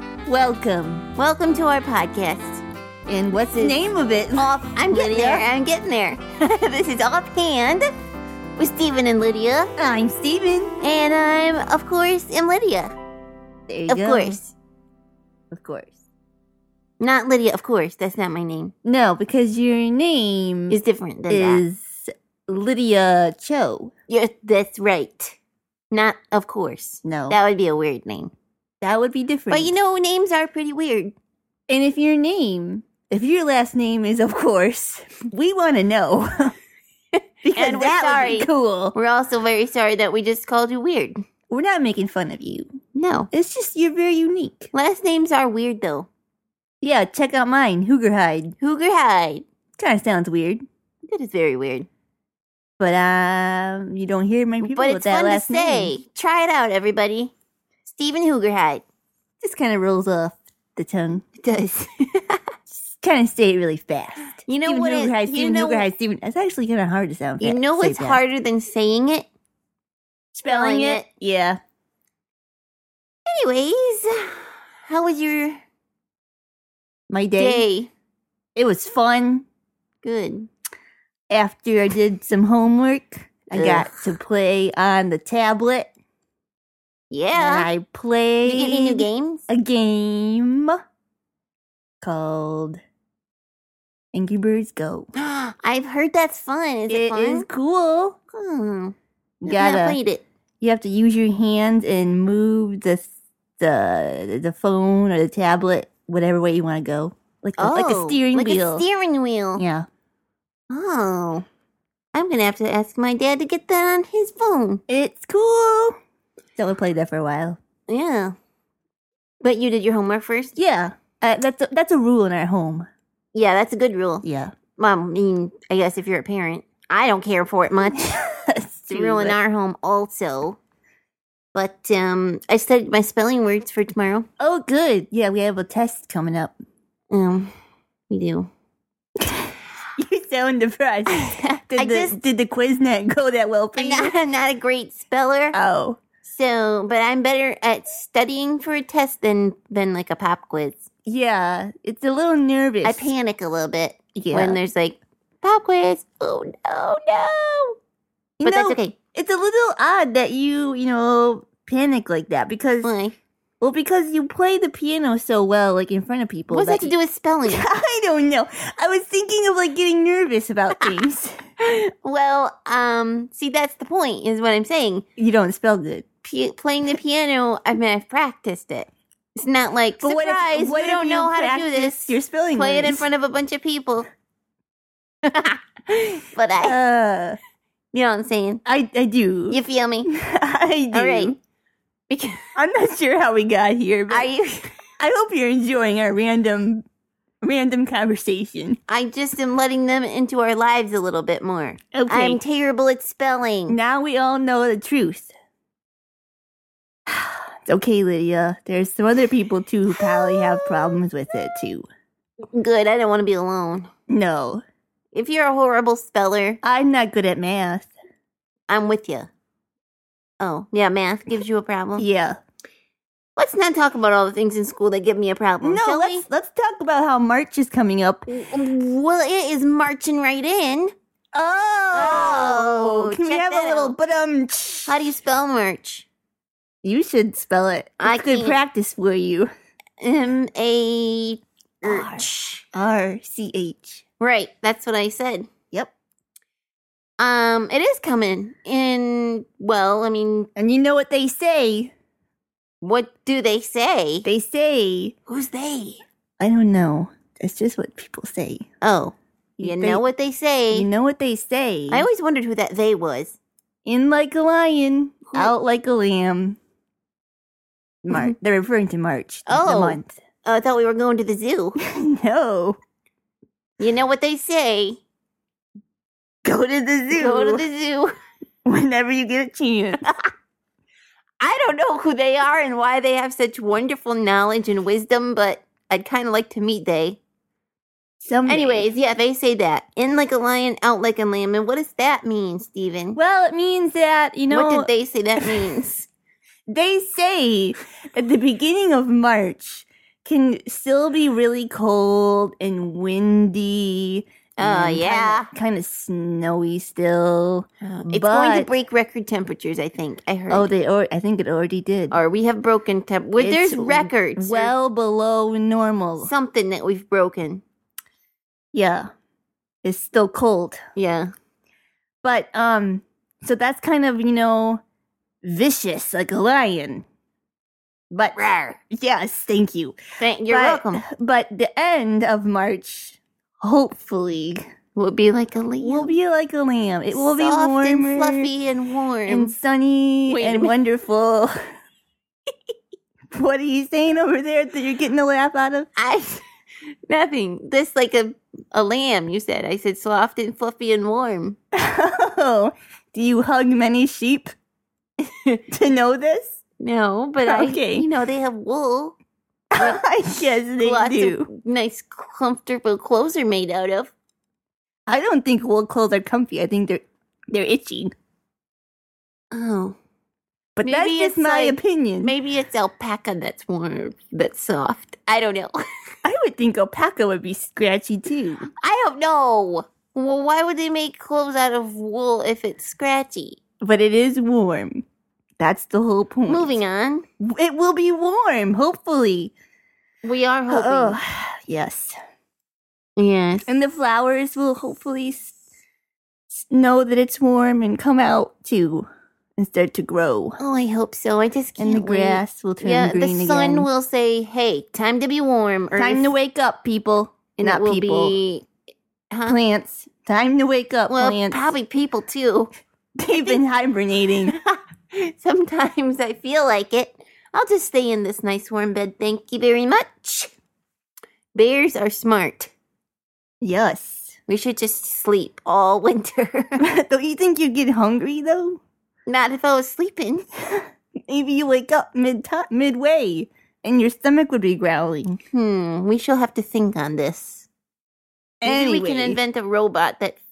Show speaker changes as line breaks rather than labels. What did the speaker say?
Welcome. Welcome to our podcast.
And what's the
This-
name of it?
Off, I'm getting
Lydia?
there. I'm getting there. this is Offhand with Stephen and Lydia.
I'm Steven.
And I'm, of course, am Lydia.
There you
Of
go.
course.
Of course.
Not Lydia, of course. That's not my name.
No, because your name
It's different than that.
is Lydia Cho.
Yes, that's right. Not, of course.
No. That,
That would be a weird name.
would be different.
But you know, names are pretty weird.
and if your name, if your last name is of course, we want to know. because
And we're
that would
sorry.
be cool.
We're also very sorry that we just called you weird.
We're not making fun of you.
No.
It's just you're very unique.
Last names are weird though.
Yeah, check out mine, Hoogerhide.
Hoogerhide.
Kind of sounds weird,
That is very weird.
but um, you don't hear many people
but
with
it's
that
fun to
last
say.
name.
Try it out, everybody. Stephen Hoogerhide.
Just kind of rolls off the tongue.
It does.
Kind of say it really fast.
You know
Stephen
what it-
Hoogerhide,
you
Stephen
know-
Hoogerhide, Stephen. That's actually kind of hard to sound.
you
fa-
know
say
what's
fast.
harder than saying it?
Spelling
Spelling
it.
it.
Yeah.
Anyways, how was your
My day,
day?
It was fun.
Good.
After I did some homework, I
Ugh.
got to play on the tablet.
Yeah.
And I played
Did you get any new games?
a game called Angry Birds Go.
I've heard that's fun. Is it,
It
fun?
is cool.
Hmm.
You
I've not
gotta
played it.
you have to use your hands and move the the the phone or the tablet whatever way you want to go, like a,
Oh,
like a steering
like
wheel.
A steering wheel.
yeah,
Oh. I'm gonna have to ask my dad to get that on his phone.
it's cool. So we played that for a while.
Yeah. But you did your homework first?
Yeah, uh, that's a, that's a rule in our home.
Yeah, that's a good rule.
Yeah,
Well, I mean, I guess if you're a parent, I don't care for it much.
it's
It's a rule in our home also. But um I studied my spelling words for tomorrow.
Oh, good. Yeah, we have a test coming up.
Um we do.
You sound depressed. Did
I
the
just-
did the Quiznet go that well for
I'm
you?
not, I'm not a great speller,
oh,
so but I'm better at studying for a test than than like a pop quiz.
yeah. It's a little nervous.
I panic a little bit
Yeah.
when there's like pop quiz. Oh no, no!
You
but
know,
that's okay.
It's a little odd that you you know panic like that because
Why?
well because you play the piano so well like in front of people.
What's that
that
to do with spelling?
I don't know. I was thinking of like getting nervous about things.
well, um, see, that's the point, is what I'm saying.
you don't spell good.
P- playing the piano, I mean, I've practiced it. It's not like
But what if-
surprise. you
what if
don't
you
know how to do
practice
this.
Your spelling.
Play it in
words?
front of a bunch of people. but I,
Uh,
you know what I'm saying.
I I do.
You feel me?
I do.
All right. Because
I'm not sure how we got here, but
are you?
I hope you're enjoying our random random conversation.
I just am letting them into our lives a little bit more.
Okay.
I'm terrible at spelling.
now we all know the truth. It's okay, Lydia. There's some other people too who probably have problems with it too.
Good. I don't want to be alone.
No,
If you're a horrible speller,
I'm not good at math.
I'm with you. Oh, yeah, math gives you a problem.
Yeah.
Let's not talk about all the things in school that give me a problem.
No,
shall
let's let's talk about how March is coming up.
we? Well, it is marching right in. Oh,
can we
check
have
that
a little
out.
but um
How do you spell march?
you should spell it. It's
I
good
can't.
practice for you.
M A R.
R C H.
Right, that's what I said.
Yep.
Um, it is coming in. Well, I mean,
And you know what they say?
what do they say?
They say,
Who's they?
I don't know. That's just what people say.
Oh, you
They-
know what they say.
You know what they say.
I always wondered who that they was.
In like a lion,
Who- Mm-hmm.
out like a lamb. March. They're referring to March. the- the
Oh.
month.
Oh, I thought we were going to the zoo.
no.
You know what they say.
Go to the zoo
Go to the zoo.
whenever you get a chance.
I don't know who they are and why they have such wonderful knowledge and wisdom, but I'd kind of like to meet they.
Someday.
Anyways, yeah, they say that. In like a lion, out like a lamb. And what does that mean, Steven?
Well, it means that, you know,
what did they say that means?
they say that the beginning of March can still be really cold and windy.
Oh,
and
yeah.
kind of snowy still.
It's going to
But-
break record temperatures, I think. I heard.
Oh, they or I think it already did.
or we have broken temp. Well,
It's
there's records. or
well below normal.
something that we've broken.
Yeah, it's still cold.
Yeah.
But um, so that's kind of you know vicious like a lion. But
Rawr.
yes, thank you.
Thank, you're
But-
welcome.
But the end of March, hopefully,
We'll be like a lamb.
will be like a lamb. It will
Soft
be warmer
and fluffy and warm.
and sunny
Wait.
and wonderful. what are you saying over there that you're getting a laugh out of?
I nothing. This like a a lamb. You said. I said soft and fluffy and warm.
Oh, do you hug many sheep to know this?
No, but I.
Okay.
You know they have wool.
I guess they
lots
do.
of nice, comfortable clothes are made out of.
I don't think wool clothes are comfy. I think they're they're itchy.
Oh,
But
Maybe
that's
it's
just my
like-
opinion.
maybe it's alpaca that's warm, that's soft. I don't know.
I would think alpaca would be scratchy too.
I don't know. Well, why would they make clothes out of wool if it's scratchy?
But it is warm. That's the whole point.
Moving on.
It will be warm, hopefully.
We are hoping.
Oh, yes.
Yes.
And the flowers will hopefully s- s- know that it's warm and come out too and start to grow.
Oh, I hope so. I just can't
And the
wait.
grass will turn
yeah,
green
the sun
again.
will say, "Hey, time to be warm." Earth,
Time to wake up, people.
and
Not
it will
people.
be huh?
Plants. Time to wake up,
well,
plants.
probably people too.
They've been hibernating.
Sometimes I feel like it. I'll just stay in this nice warm bed. Thank you very much. Bears are smart.
Yes.
We should just sleep all winter.
Don't you think you'd get hungry though?
Not if I was sleeping.
Maybe you wake up mid ti- midway and your stomach would be growling.
Hmm, we shall have to think on this. Maybe we can
Anyway.
invent a robot that